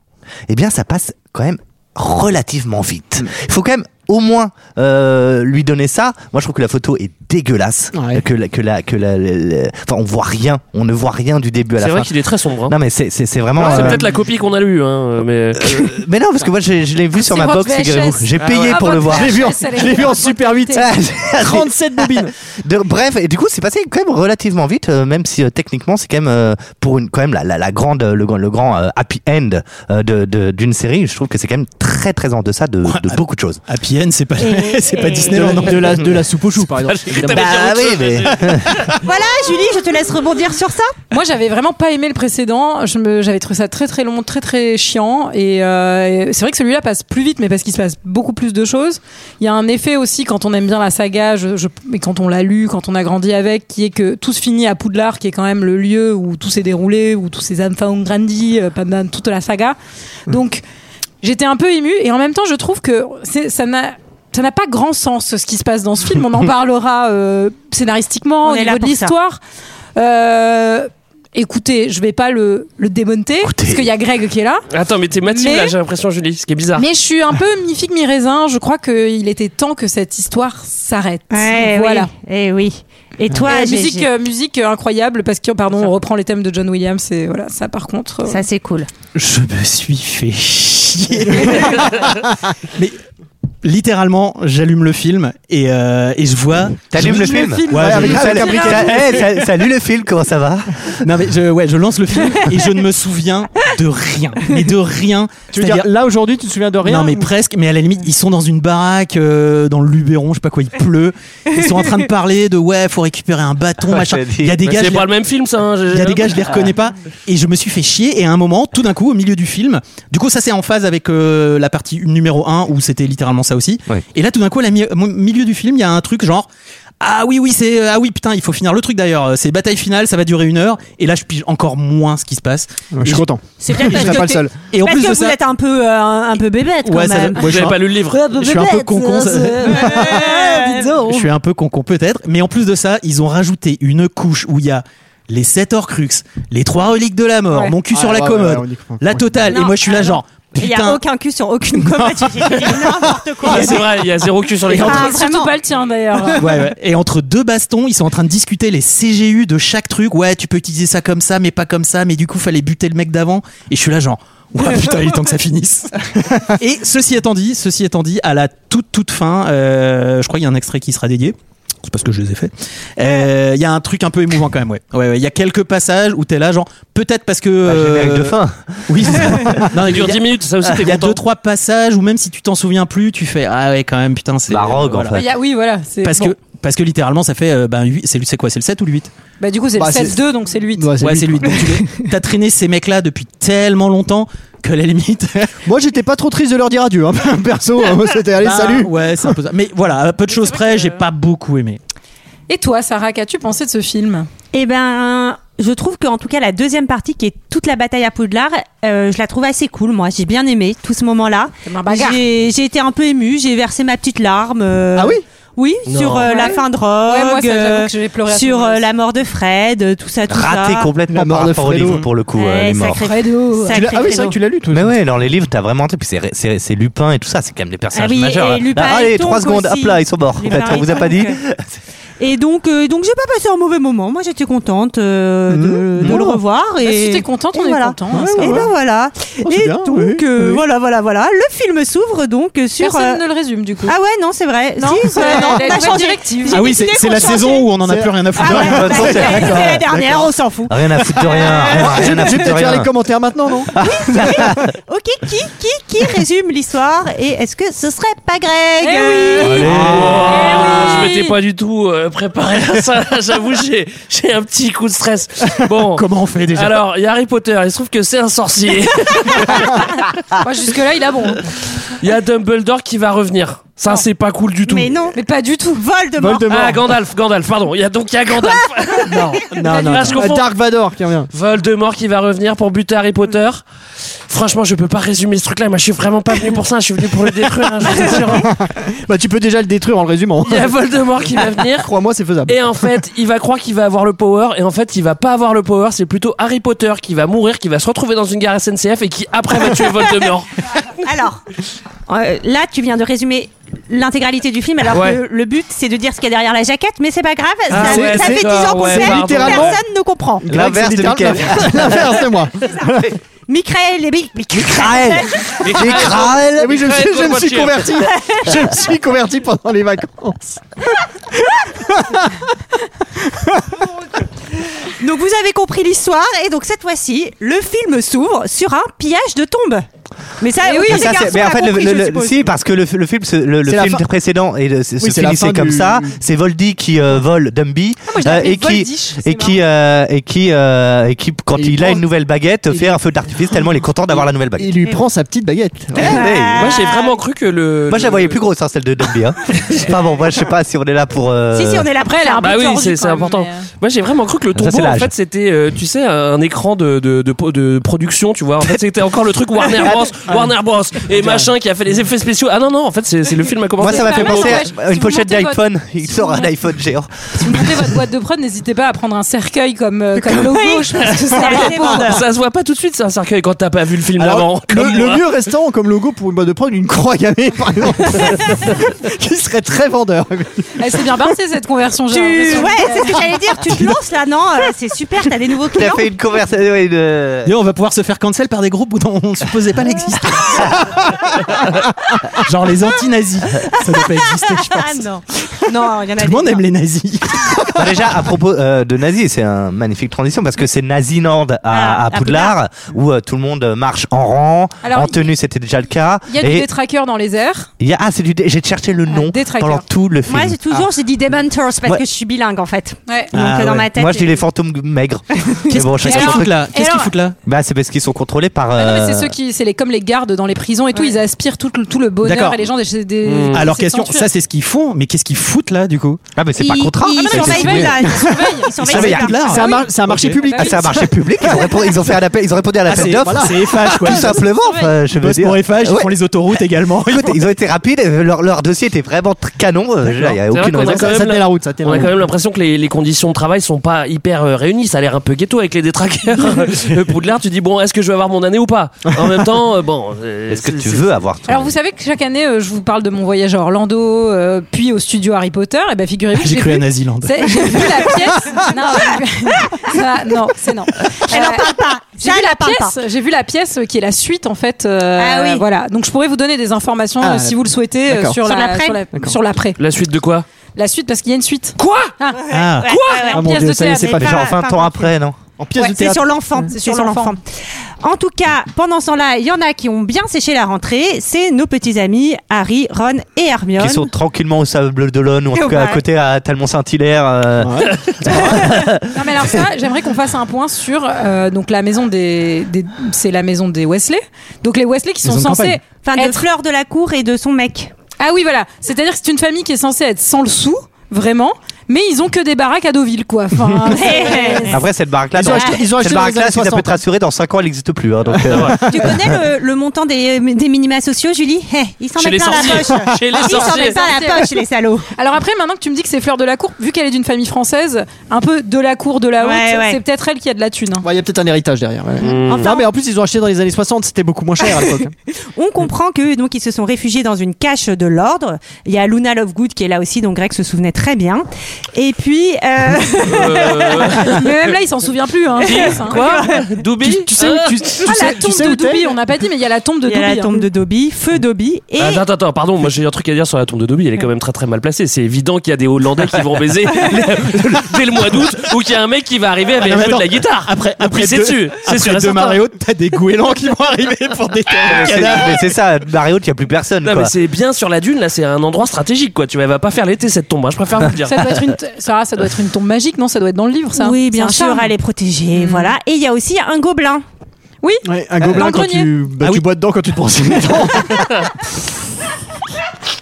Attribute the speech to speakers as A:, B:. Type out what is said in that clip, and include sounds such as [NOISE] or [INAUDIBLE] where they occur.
A: eh bien ça passe quand même relativement
B: Mm.
A: vite. Il faut quand même au moins euh, lui donner ça. Moi je trouve que la photo est dégueulasse,
C: Ouais.
A: que la, que la, que la, la- la- enfin on voit rien, on ne voit rien du début à la
B: C'est vrai
A: fin.
B: qu'il est très sombre. hein.
A: Non mais c'est c'est- c'est vraiment.
B: Alors, C'est
A: euh,
B: peut-être la copie qu'on a lue, hein, mais.
A: mais non, parce que moi, je, je l'ai vu sur ma
D: C'est votre
A: box,
D: VHS.
A: figurez-vous. J'ai
B: Ah
A: payé
B: ouais.
A: pour
D: Ah,
A: le
D: votre
A: voir.
C: Je l'ai vu, en-
D: VHS, elle est
C: je l'ai vu en Super 8.
A: Ah,
C: 37 bobines.
A: de- bref, et du coup, c'est passé quand même relativement vite, euh, même si euh, techniquement, c'est quand même euh, pour une, quand même la, la, la grande, euh, le, grand- le grand euh, happy end euh, de- de- d'une série. Je trouve que c'est quand même très très en deçà de, de beaucoup de choses.
E: [LAUGHS] Happy End, c'est pas, [LAUGHS] c'est pas Disney.
C: euh, De, de la, de la soupe aux choux, par exemple.
B: T'avais dit autre chose,
A: Bah mais
F: Voilà, Julie, je te laisse rebondir sur ça.
D: Moi, j'avais vraiment pas aimé le précédent. Je me- J'avais trouvé ça très très long, très très chiant. Et euh, et c'est vrai que celui-là passe plus vite, mais parce qu'il se passe beaucoup plus de choses. Il y a un effet aussi quand on aime bien la saga, je, je- mais quand on l'a lu, quand on a grandi avec, qui est que tout se finit à Poudlard, qui est quand même le lieu où tout s'est déroulé, où tous ces enfants ont grandi euh, pendant toute la saga. Donc, j'étais un peu émue. Et en même temps, je trouve que c'est- ça n'a ça n'a pas grand sens ce qui se passe dans ce film. On en parlera euh, scénaristiquement,
F: On
D: au
F: est là
D: niveau de
F: pour ça.
D: l'histoire. Euh, écoutez, je vais pas le, le démonter, parce qu'il y a Greg qui est là.
B: Attends, mais t'es Mathilde,
D: Mais-
B: là, j'ai l'impression, Julie, ce qui est bizarre.
D: Mais je suis un peu mi-figue, mi-raisin. Je crois qu'il était temps que cette histoire s'arrête. voilà.
F: Et Eh oui. Et toi,
D: Et
F: j'ai-
D: musique,
F: j'ai-
D: euh, musique euh, incroyable, parce que, pardon, on reprend les thèmes de John Williams. Et voilà, ça par contre. euh,
F: ça c'est cool.
C: Bah,
E: Je me suis fait chier. [LAUGHS] Mais littéralement, j'allume le film et, euh, et je vois.
A: T'allumes le film
E: Ouais, je-
A: Avec- avec-
C: briquet.
A: avec- Eh, sa- Salut le film, comment ça va
E: non mais je, ouais, je lance le film et je ne me souviens de rien. Mais de rien.
C: Tu veux dire, là aujourd'hui, tu te souviens de rien
E: Non mais presque, mais à la limite ils sont dans une baraque euh, dans le Luberon, je sais pas quoi, il pleut. Ils sont en train de parler de ouais, faut récupérer un bâton, machin.
A: je l'ai dit.
E: Il y a des
B: Mais
E: gars, je
B: C'est
E: les-
B: pas le même film, ça. hein, j'ai-
E: il y a des gars, je les reconnais pas et je me suis fait chier et à un moment, tout d'un coup au milieu du film, du coup ça c'est en phase avec euh, la partie numéro 1 où c'était littéralement ça aussi.
A: Ouais.
E: Et là tout d'un coup à la mi- au milieu du film, il y a un truc genre ah oui oui c'est euh, ah oui putain il faut finir le truc d'ailleurs euh, c'est bataille finale ça va durer une heure et là je pige encore moins ce qui se passe
C: Je suis content.
F: C'est
E: [LAUGHS]
F: bien parce que,
C: Je serai pas le seul.
E: et en
F: parce
E: plus
F: que
E: de
F: vous
E: ça
F: êtes un peu euh, un un peu bébête quand
E: Ouais, ça-
F: même.
B: Moi,
E: ouais, je suis
B: J'avais
E: un-
B: pas lu le livre.
E: je suis un peu concon. ça- Je suis un peu concon peut-être, mais en plus de ça, ils ont rajouté une couche où il y a les 7 Horcruxes, les trois reliques de la mort,
D: Ouais.
E: mon cul sur
C: Ah Ouais,
E: la
C: ouais,
E: commode,
C: ouais, ouais, on y comprend.
E: la totale,
F: Non,
E: et moi je suis là
F: ah
E: genre
F: Il y a
E: putain.
F: aucun cul sur aucune
E: [LAUGHS]
F: commode. J'ai dit n'importe quoi.
B: Ah, C'est vrai, il y a zéro cul sur les
E: Et en
B: cartes.
F: Ah,
D: Ah, surtout
F: vraiment.
D: pas le tien d'ailleurs.
F: [LAUGHS]
E: Ouais, ouais. Et entre deux bastons, ils sont en train de discuter les CGU de chaque truc. Ouais, tu peux utiliser ça comme ça, mais pas comme ça. Mais du coup, fallait buter le mec d'avant. Et je suis là genre, ouais, putain, il est temps que ça finisse. Et ceci étant dit, ceci étant dit, à la toute toute fin, euh, je crois qu'il y a un extrait qui sera dédié. C'est parce que je les ai faits. Euh, Il y a un truc un peu émouvant quand même, ouais. Ouais, ouais. Il y a quelques passages où t'es là, genre, peut-être parce que.
A: Bah,
E: euh,
A: Générique de
C: [LAUGHS]
A: fin.
E: Oui, c'est ça. Non,
B: Il dure
E: il y a-
B: 10 minutes, ça aussi, t'es
E: Ah, Il y a deux,
B: content.
E: trois passages où même si tu t'en souviens plus, tu fais Ah ouais, quand même, putain, c'est.
A: La rogue,
E: voilà.
A: en fait.
D: Il y a- oui, voilà. c'est-
E: Parce
D: bon.
E: que. Parce que littéralement, ça fait. euh, ben, huit- c'est c'est quoi C'est le 7 ou le 8
D: Bah, du coup, c'est
C: Bah,
D: le
C: c'est-
D: 7-2, donc c'est le 8.
E: Ouais, c'est le 8. Donc, tu- T'as traîné ces mecs-là depuis tellement longtemps que à la limite. [LAUGHS]
C: Moi, j'étais pas trop triste de leur dire adieu. hein. [LAUGHS] Perso, hein, moi, c'était allez,
E: bah,
C: salut.
E: Ouais, c'est un peu ça. Mais voilà, à peu de
D: c'est
E: choses
D: vrai
E: près,
D: que-
E: j'ai pas beaucoup aimé.
D: Et toi, Sarah, qu'as-tu pensé de ce film
F: Eh ben, je trouve que en tout cas la deuxième partie qui est toute la bataille à Poudlard, euh, je la trouve assez cool. Moi, j'ai bien aimé tout ce moment-là.
D: C'est ma bagarre.
F: J'ai j'ai été un peu émue, j'ai versé ma petite larme. euh,
C: Ah oui
F: Oui,
A: Non.
F: sur euh, la
D: Ouais.
F: fin drogue,
D: Ouais, moi, ça, j'avoue
F: euh,
D: que j'ai pleuré à ce
F: sur euh,
D: moment-là.
F: la mort de Fred, euh, tout ça, tout
A: Raté
F: ça.
A: complètement par rapport au livre pour le coup, euh, les morts.
F: sacré
D: Fredo.
F: sacré Fredo.
C: l'as ah lu, toi.
A: Mais ouais, dans les livres, t'as vraiment. Puis c'est- c'est c'est Lupin et tout ça, c'est quand même des personnages
F: Ah oui,
A: majeurs.
F: et
A: là.
F: Lupin
A: Ah,
F: et
A: allez,
F: Tonk
A: trois secondes,
F: aussi.
A: hop là, ils sont morts.
F: Lupin
A: En fait,
F: et
A: on vous a pas
F: Tonk.
A: dit
F: euh. Et donc, euh, donc j'ai pas passé un mauvais moment. Moi, j'étais contente euh, de, de le revoir. Et
D: Bah, si t'es contente, on
F: et
D: est
F: voilà.
D: content, hein, ça
F: et
D: va.
F: ben voilà.
C: Oh, c'est
F: et
C: bien,
F: donc,
C: oui,
F: euh,
C: oui.
F: voilà, voilà, voilà. Le film s'ouvre donc euh, sur.
D: Personne
F: euh,
D: ne le résume du coup.
F: Ah ouais, non, c'est vrai.
D: Non, [LAUGHS]
F: Si,
D: c'est
F: ouais, non,
D: la
F: on a
D: nouvelle
F: changé.
D: directive.
F: J'ai
E: Ah oui, c'est
F: décidé
E: c'est
F: qu'on
E: la
F: changeait.
E: saison où on en a
C: C'est-
E: plus rien à
F: Ah
E: foutre.
F: ouais,
A: Ouais,
F: bah,
A: d'accord,
F: c'est
A: d'accord,
F: la dernière,
A: d'accord.
F: on s'en fout.
A: Rien à foutre de rien. rien- Rien à
C: Je
A: foutre
C: vais
A: de
C: faire les
A: rien.
C: commentaires maintenant, non
E: Ah,
F: Ok, qui, qui, qui [LAUGHS] résume l'histoire et est-ce que ce serait pas Greg Euh,
D: Eh oui.
B: Oh, Ah,
E: Eh
B: Je m'étais pas du tout euh, préparé à ça. [LAUGHS] J'avoue, j'ai j'ai un petit coup de stress. Bon.
E: Comment on fait déjà
B: Alors, il y a Harry Potter, il se trouve que c'est un
E: [LAUGHS]
B: sorcier.
D: Moi, jusque-là, il a bon.
B: Il y a Dumbledore qui va revenir. Ça, c'est pas cool du tout.
F: Mais non,
D: Mais pas du tout.
F: Voldemort.
B: Ah, Gandalf, Gandalf, pardon. Il y a donc il y a
E: [LAUGHS]
B: Gandalf.
C: Non, non, non.
B: Ah, je
C: Euh,
B: confonds.
C: Dark Vador qui revient.
B: Voldemort qui va revenir pour buter Harry Potter. Franchement, je peux pas résumer ce truc-là. Moi, je suis vraiment pas venu pour ça. Je suis venu pour le détruire. hein, je vous
E: [LAUGHS]
B: assure.
C: Bah, tu peux déjà le détruire en le résumant.
B: Il y a Voldemort qui va venir.
C: [LAUGHS] Crois-moi, c'est faisable.
B: Et en fait, il va croire qu'il va avoir le power, et en fait, il va pas avoir le power. C'est plutôt Harry Potter qui va mourir, qui va se retrouver dans une gare SNCF et qui après va tuer Voldemort.
F: Alors, euh, là, tu viens de résumer l'intégralité du film, alors
B: Ouais.
F: que le but, c'est de dire ce qu'il y a derrière la jaquette, mais c'est pas grave,
B: Ah
F: ça,
B: ouais,
F: ça fait 10
B: d'accord,
F: ans qu'on
B: ouais,
F: sait,
B: pardon.
C: Littéralement.
F: personne ne comprend.
A: L'inverse de Michael.
C: L'inverse, [LAUGHS] c'est moi.
F: Michael et Bi- Michael.
A: Kraël Les Kraël
C: Eh oui, je, me suis-
B: Ouais,
C: je me suis
B: Gorbatchev.
C: converti. Je me suis converti pendant les vacances.
F: Donc vous avez compris l'histoire, et donc cette fois-ci, le film s'ouvre sur un pillage de tombe. Mais ça,
A: Eh Mais
F: aucun des
A: Ah, ça,
F: garçons
A: c'est- mais en
F: l'a
A: fait, le-
F: compris,
A: le-
F: je
A: le-
F: suppose.
A: si, parce que le, le film, se- le, le
C: C'est la
A: film
C: fin.
A: précédent et le- se,
C: Oui, c'est la
A: finissait
C: fin
A: comme
C: du-
A: ça. C'est Voldy qui euh, vole Dumby
D: Oh, Ah, je
A: euh,
D: l'appelais
A: et qui
D: Voldish, c'est
A: et qui euh, et qui euh, et qui quand
C: Et
A: il,
C: il
A: a
C: prend-
A: une nouvelle baguette
C: il-
A: fait un feu d'artifice tellement il est content d'avoir la nouvelle baguette.
C: Il lui prend sa petite baguette.
A: Hey.
B: Moi, j'ai vraiment cru que le.
A: Moi, je la voyais plus grosse, hein, celle de Dumby. Hein. Enfin bon, moi, je sais pas si on est là pour. euh,
F: Si, si, on est là, après, elle a un
B: Bah oui,
F: tordu,
B: c'est
F: quoi.
B: c'est important.
D: euh,
B: Moi, j'ai vraiment cru que le
A: Ah, ça,
B: tombeau,
A: c'est
B: en
A: l'âge.
B: fait, c'était, euh, tu sais, un écran de, de, de, po- de production, tu vois. En fait, c'était encore le
A: [LAUGHS]
B: truc Warner Bros. Warner Bros. Et machin qui a fait les effets spéciaux. Ah non, non, en fait, c'est c'est le film a
A: Moi,
B: commencé.
A: ça m'a fait
D: pas mal,
A: penser
D: ouais.
A: à une
D: Si vous
A: pochette
D: montez votre-
A: d'iPhone. Il
D: si
A: sort
D: vous
A: un
D: montez-
A: iPhone géant.
D: Si vous montez votre boîte de prod, n'hésitez pas à prendre un cercueil comme, euh, comme logo. Je pense que c'est
F: C'est assez
D: important.
F: vendeur.
B: Ça se voit pas tout de suite, c'est un cercueil quand t'as pas vu le film avant.
C: Alors, le, le mieux restant comme logo pour une boîte de prod, une croix gammée par exemple, [LAUGHS] qui serait très vendeur.
D: Eh, C'est bien passé cette conversion, j'ai
F: Tu...
D: l'impression.
F: Ouais, c'est ce que j'allais dire,
A: [LAUGHS]
F: tu te lances là, non euh, C'est super, t'as des nouveaux
A: T'as
F: clients.
A: fait une conversation. ouais, une- euh,
E: Et on va pouvoir se faire cancel par des groupes dont on ne supposait
C: [LAUGHS]
E: pas l'existence. Genre les anti-nazis. Ça doit
C: [LAUGHS]
E: pas exister, je
F: Ah
E: pense.
F: non, non, il y en a
E: Tout le monde aime les nazis.
A: Bah, déjà, à propos euh, de Nazi, c'est un magnifique transition parce que c'est Naziland à,
F: Ah,
A: à
F: à
A: Poudlard, où euh, tout le monde euh, marche en rang.
D: Alors,
A: en tenue, c'était déjà le cas.
D: Il y a du
A: Et
D: détraqueur dans les airs.
A: il y a, ah, c'est du. dé- J'ai cherché le nom
D: détraqueur.
A: pendant tout le film.
F: Moi, j'ai toujours, j'ai dit Dementors parce
A: Ouais.
F: que je suis bilingue en fait.
D: Ouais.
F: Donc
A: Ah,
F: dans
A: ouais.
F: ma tête.
A: Moi, je dis
F: et-
A: les fantômes maigres. Mais
E: Qu'est-ce
A: bon,
E: qu'est-ce
A: chacun
E: qu'ils
A: son
E: foutent
A: truc.
E: là Qu'est-ce qu'ils
D: alors-
E: foutent là
A: Bah, c'est parce qu'ils sont contrôlés par.
D: Ah non, mais
A: euh,
D: c'est ceux qui, c'est les comme les gardes dans les prisons et tout, ils aspirent tout, le- tout le bonheur
E: D'accord.
D: et les gens des. des-
B: Mmh.
D: des-
E: Alors
D: des
E: question,
D: ceintures.
E: ça c'est ce qu'ils font, mais qu'est-ce qu'ils foutent là du coup
A: Ah, mais c'est pas
F: Ils-
A: contrat.
F: Ils
D: mais
F: surveillent
D: c'est-
F: là, ils surveillent, ils surveillent.
A: surveillent.
F: ça.
E: Poudlard.
C: C'est un, mar- c'est un marché public.
A: Ah, c'est un marché public. Ils ont, répondu- ils ont fait un appel. Ils ont répondu à
E: Ah,
A: l'appel
E: c'est
A: d'offres.
E: voilà, c'est FH quoi.
A: Tout simplement. enfin, je
E: Ils
A: veux
E: bossent
A: dire.
E: pour FH, ils
A: Ouais.
E: font les
C: [LAUGHS]
E: autoroutes également.
A: Écoute, ils ont été rapides. euh, Leur, leur dossier était vraiment tr- canon. euh, Il n'y a
B: C'est vrai
A: aucune
B: qu'on a
A: raison.
C: Ça, ça tenait la route, ça tenait
B: On
C: la
B: a
C: route.
B: quand même l'impression que les, les conditions de travail sont pas hyper euh, réunies. Ça a l'air un peu ghetto avec les
E: [LAUGHS]
B: détraqueurs. Le Poudlard, tu dis bon, est-ce que je vais avoir mon année ou pas En même temps, euh, bon. euh,
A: Est-ce que
B: c'est-
A: tu
B: c'est-
A: veux avoir ton-
D: Alors vous savez que chaque année, euh, je vous parle de mon voyage à Orlando, euh, puis au studio Harry Potter. Et
C: [LAUGHS]
D: ben figurez-vous, que
E: J'ai cru à
D: vu-
E: Naziland.
D: c'est- J'ai vu la pièce. [LAUGHS] Non, ça, non, c'est non.
F: Elle en
D: Euh,
F: parle pas.
D: J'ai
F: Ça,
D: vu,
F: elle en
D: la
F: parle pas.
D: pièce, j'ai vu la pièce euh, qui est la suite en fait. euh,
F: Ah oui.
D: Voilà. Donc je pourrais vous donner des informations
C: Ah,
D: euh, si vous le souhaitez euh,
C: d'accord.
D: sur,
F: Sur
D: la,
F: l'après
D: sur la- sur l'après.
B: La suite de quoi
D: La suite parce qu'il y a une suite.
B: Quoi
E: Ah,
F: Ouais, ouais, ouais.
C: Ah mon
D: pièce
C: dieu,
D: de
C: ça y est,
D: théâtre,
C: c'est pas
A: Mais
C: déjà.
A: genre 20 ans après, non
C: En pièce
D: Ouais,
C: de
D: c'est
F: C'est
C: théâtre.
F: sur l'enfant. C'est sur l'enfant. En tout cas, pendant ce temps-là, il y en a qui ont bien séché la rentrée. C'est nos petits amis Harry, Ron et Hermione.
A: Qui sont tranquillement au Sable d'Olonne ou en
F: Et
A: tout
F: au
A: cas à
F: bar.
A: côté à Talmont-Saint-Hilaire. euh,
D: Non mais alors ça, j'aimerais qu'on fasse un point sur euh, donc la maison des, des- c'est la maison des Wesley. Donc les Wesley qui sont
E: Maison de
D: censés
E: campagne.
F: Enfin, de
D: être
F: Fleur de la Cour et de son mec.
D: Ah oui voilà, c'est-à-dire que c'est une famille qui est censée être sans le sou, vraiment, mais ils ont que des baraques à Deauville, quoi. Enfin, c'est-
A: Après, cette baraque-là,
D: Ils ont
A: dans-
D: acheté- ils ont
A: cette
D: acheté dans les
A: baraque-là,
D: années
A: si ça peut te
D: 60.
A: rassurer, dans 5 ans, elle n'existe plus. hein,
B: Ah,
A: donc, euh,
F: Tu connais le, le montant des, des minima sociaux, Julie Hé, Ils s'en
A: Chez
F: mettent
A: les
F: plein la
B: [LAUGHS]
A: sorciers.
F: poche.
A: Chez les
F: ils s'en
A: sorciers.
F: mettent plein la poche, les salauds.
D: Alors après, maintenant que tu me dis que c'est Fleur de la Cour, vu qu'elle est d'une famille française, un peu de la cour, de la haute,
F: Ouais, ouais.
D: c'est peut-être elle qui a de la thune. hein.
C: Ouais, Il y a peut-être un héritage derrière. ouais.
E: Mmh.
C: Non, mais en plus, ils ont acheté dans les années 60, c'était beaucoup moins cher à
E: [LAUGHS]
C: l'époque.
F: On comprend que donc ils se sont réfugiés dans une cache de l'ordre. Il y a Luna Lovegood qui est là aussi, donc Greg se souvenait très bien. Et puis, euh,
B: Euh,
D: Mais même là, il s'en souvient plus. Hein,
F: Qui
D: je pense, hein.
F: Quoi
B: Doubi
C: tu, tu sais où tu, tu
D: Ah,
C: sais,
D: la
C: tu
D: tombe
C: sais
D: de
C: où t'es
D: Dobby, on n'a pas dit, mais il y a la tombe [LAUGHS] de
F: il y a
D: Dobby.
F: la
D: hein. Ah,
F: tombe de Dobby, feu Dobby et
B: Attends, attends, attends, pardon, moi j'ai un truc à dire sur la tombe de Dobby, elle est quand même très très mal placée. C'est évident qu'il y a des Hollandais qui
C: [LAUGHS]
B: vont baiser dès le mois d'août ou qu'il y a un mec qui va arriver avec
E: Non,
B: un
E: Ah, mais
B: jeu de
E: attends,
B: la guitare.
E: Après, après
B: c'est
E: deux-
B: dessus, c'est
E: après
B: sûr et
E: deux
B: certain.
E: marées hautes, Ah, t'as des goélands qui vont arriver pour déterrer
A: mais
E: le
A: c'est-
E: cadavre.
A: mais c'est ça, Mario, il n'y a plus personne.
B: Non,
A: quoi.
B: mais c'est bien sur la dune, là c'est un endroit stratégique quoi. Tu vois, elle va pas faire l'été cette tombe, hein, je préfère vous le dire.
D: Ça doit, être une t- Sarah, ça doit être une tombe magique, non Ça doit être dans le livre, ça.
F: oui,
D: C'est
F: bien
D: un
F: sûr,
D: charme. Mm.
F: à les protéger, voilà. Et il y a aussi un gobelin.
C: Ouais, un gobelin
D: dans le
C: quand
D: grenier.
C: tu, bah,
E: Ah
C: tu bois dedans quand tu te brosses les
E: [LAUGHS]
C: dents.